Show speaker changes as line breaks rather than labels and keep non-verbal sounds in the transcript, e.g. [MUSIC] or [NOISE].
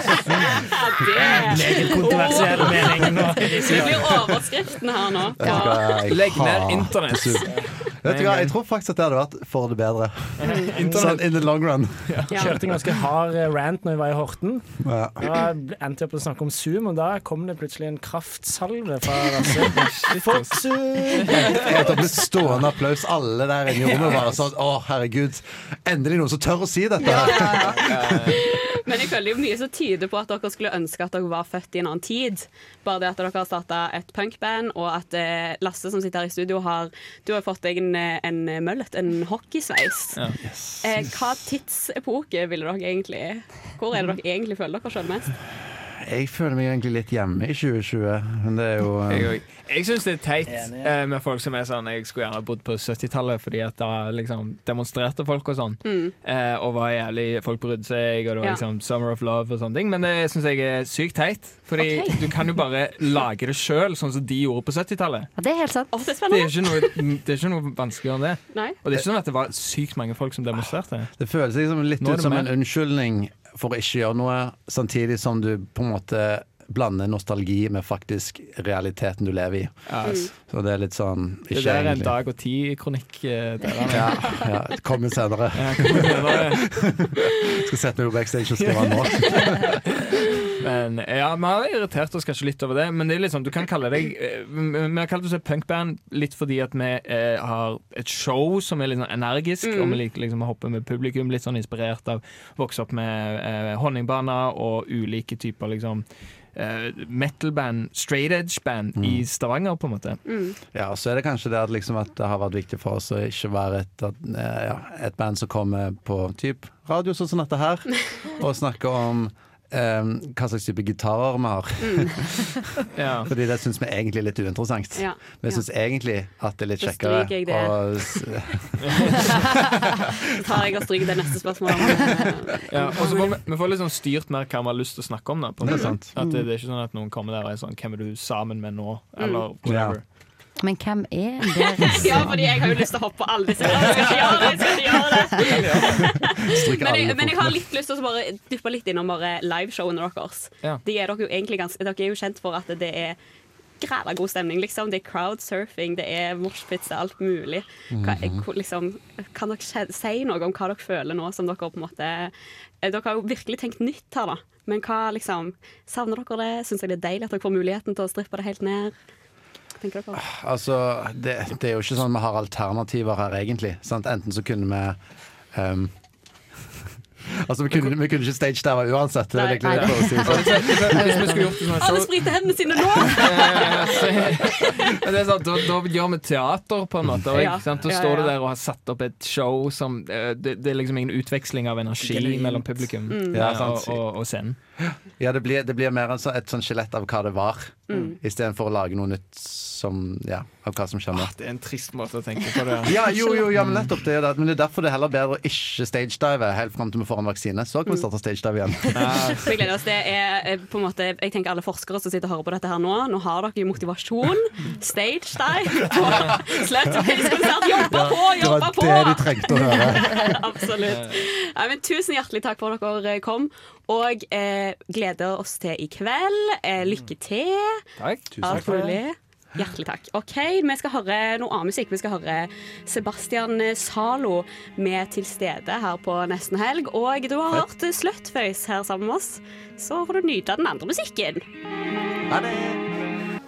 Meget kontroversiell mening.
[LAUGHS]
nå.
Det blir overskriften her nå.
Vet du hva, jeg
Legg ned
hater
internett.
Zoom. Vet du hva, jeg tror faktisk at det hadde vært for det bedre.
Internett.
Sånn in the long run.
Kjørte en ganske hard eh, rant når vi var i Horten.
Ja.
Da endte jeg opp å snakke om Zoom, og da kom det plutselig en kraftsalve fra
[LAUGHS]
Lasse. Fuck Zoom!
Jeg tok med stående applaus alle der inne i rommet. Bare sånn, å herregud, endelig noen som tør å si dette! her
[LAUGHS] Men jeg føler jo mye som tyder på at dere skulle ønske at dere var født i en annen tid. Bare det at dere har starta et punkband, og at eh, Lasse som sitter her i studio, har Du har jo fått deg en, eh, en møllet, en hockeysveis.
Ja.
Eh, hva tidsepoke ville dere egentlig Hvor er det dere egentlig føler dere selv mest?
Jeg føler meg egentlig litt hjemme i 2020, men det er jo eh,
[LAUGHS] Jeg, også. jeg syns det er teit eh, med folk som er sånn Jeg skulle gjerne bodd på 70-tallet, fordi at da liksom demonstrerte folk og sånn.
Mm.
Eh, og var jævlig Folk brydde seg, og det var
Ja.
liksom Summer of Love og sånne ting. Men det syns jeg er sykt teit, Fordi
Ok.
du kan jo bare lage det sjøl, sånn som de gjorde på 70-tallet.
Ja, det er helt sant.
Å, det er
Det
spennende.
er ikke noe, det er ikke noe vanskeligere enn det.
Nei.
Og det er ikke sånn at det var sykt mange folk som demonstrerte.
Det føles liksom litt
Nå er
ut
det
som
mer.
en unnskyldning for å ikke gjøre noe, samtidig som du på en måte blander nostalgi med faktisk realiteten du lever i.
Ja. Mm.
Så det er litt sånn
Det
ikke
der er en
egentlig.
dag og eh, ti-kronikk.
Ja, ja. det Kommer senere. [LAUGHS] Skal sette meg på backstage og skrive den nå.
[LAUGHS] Men ja, Vi har irritert oss kanskje litt over det, men det er litt sånn, du kan kalle deg eh, Vi vi har kalt oss et punkband litt fordi at vi eh, har et show som er litt sånn energisk,
Mm.
og vi liker liksom å hoppe med publikum. Litt sånn inspirert av å vokse opp med eh, honningbaner og ulike typer liksom eh, metal-band, straight edge-band
Mm.
i Stavanger, på en måte.
Mm.
Ja, og så er det kanskje det at, liksom, at det har vært viktig for oss å ikke være et, at, eh, ja, et band som kommer på typ radio, sånn som dette
[LAUGHS]
her, og snakker om eh, hva slags type gitarer vi har.
Mm.
[LAUGHS] Fordi det syns vi egentlig er litt uinteressant.
Ja.
Vi
Ja.
syns egentlig at det er litt
Da
kjekkere
stryker jeg det.
å s-
Så tar jeg og stryker det neste spørsmålet.
[LAUGHS] Ja, og så får vi, vi får liksom styrt mer hva vi har lyst til å snakke om. Da, på en
Det er
måte.
sant.
At det, det er ikke sånn at noen kommer der og er sånn Hvem er du sammen med nå?
Mm.
Eller whatever.
Men hvem er dere?
[LAUGHS] Ja, fordi jeg har jo lyst til å hoppe alle disse Jeg skal ikke gjøre det! Jeg [LAUGHS] skal ikke gjøre det. Men jeg, men jeg har litt lyst til å bare dyppe litt innom bare liveshowene deres.
Ja.
De er dere, jo egentlig gans- dere er jo kjent for at det er græla god stemning, liksom. Det er crowdsurfing, det er moshpits, det er alt mulig. Hva,
Mhm.
hvor- liksom, kan dere kje- si noe om hva dere føler nå som dere på en måte eh, Dere har jo virkelig tenkt nytt her, da. Men hva liksom Savner dere det? Syns dere det er deilig at dere får muligheten til å strippe det helt ned? Hva tenker dere?
Ah.
Altså, det, det er jo ikke sånn vi har alternativer her, egentlig. Sant? Enten så kunne vi ehm, [LAUGHS] Altså, vi kunne, vi kunne ikke stage der uansett. Det er
Nei.
egentlig det jeg prøver å
[LAUGHS]
si.
Og liksom, Hvis vi skulle gjort det sånn
Alle
så-
spriter hendene
[LAUGHS]
sine nå!
[LAUGHS] Men det er sånn, da, da gjør vi teater, på en måte. Og,
Ja.
ikke sant? Da
Ja,
står du
ja.
der og har satt opp et show som eh, Det, det er liksom ingen utveksling av energi
Genuint.
mellom publikum
Mm.
eh,
Ja, sant.
og, og, og scenen.
Ja, det blir, det blir mer en sånn, et sånn skjelett av hva det var,
Mm.
istedenfor å lage noe nytt som, ja, av hva som skjer nå.
Det er en trist måte å tenke på det.
Ja, jo, jo, ja, men nettopp det, er det. Men det er derfor det er heller bedre å ikke stagedive helt fram til vi får en vaksine. Så kan vi starte stagedive igjen.
Vi gleder oss. Det er eh, på en måte Jeg tenker alle forskere som sitter og hører på dette her nå. Nå har dere jo motivasjon. Stage dive på Slutface-konsert. Jobba
[LAUGHS]
på,
det
jobba
var
på!
det de trengte å høre.
Absolutt. Nei, men tusen hjertelig takk for at dere kom. Og eh, gleder oss til i kveld. Eh, lykke til.
Takk.
Alt mulig. Hjertelig takk. OK, vi skal høre noe annen musikk. Vi skal høre Sebastian Zalo med Til stede her på nesten helg. Og du har hørt Slutface her sammen med oss, så får du nyte av den andre musikken.
Ha det.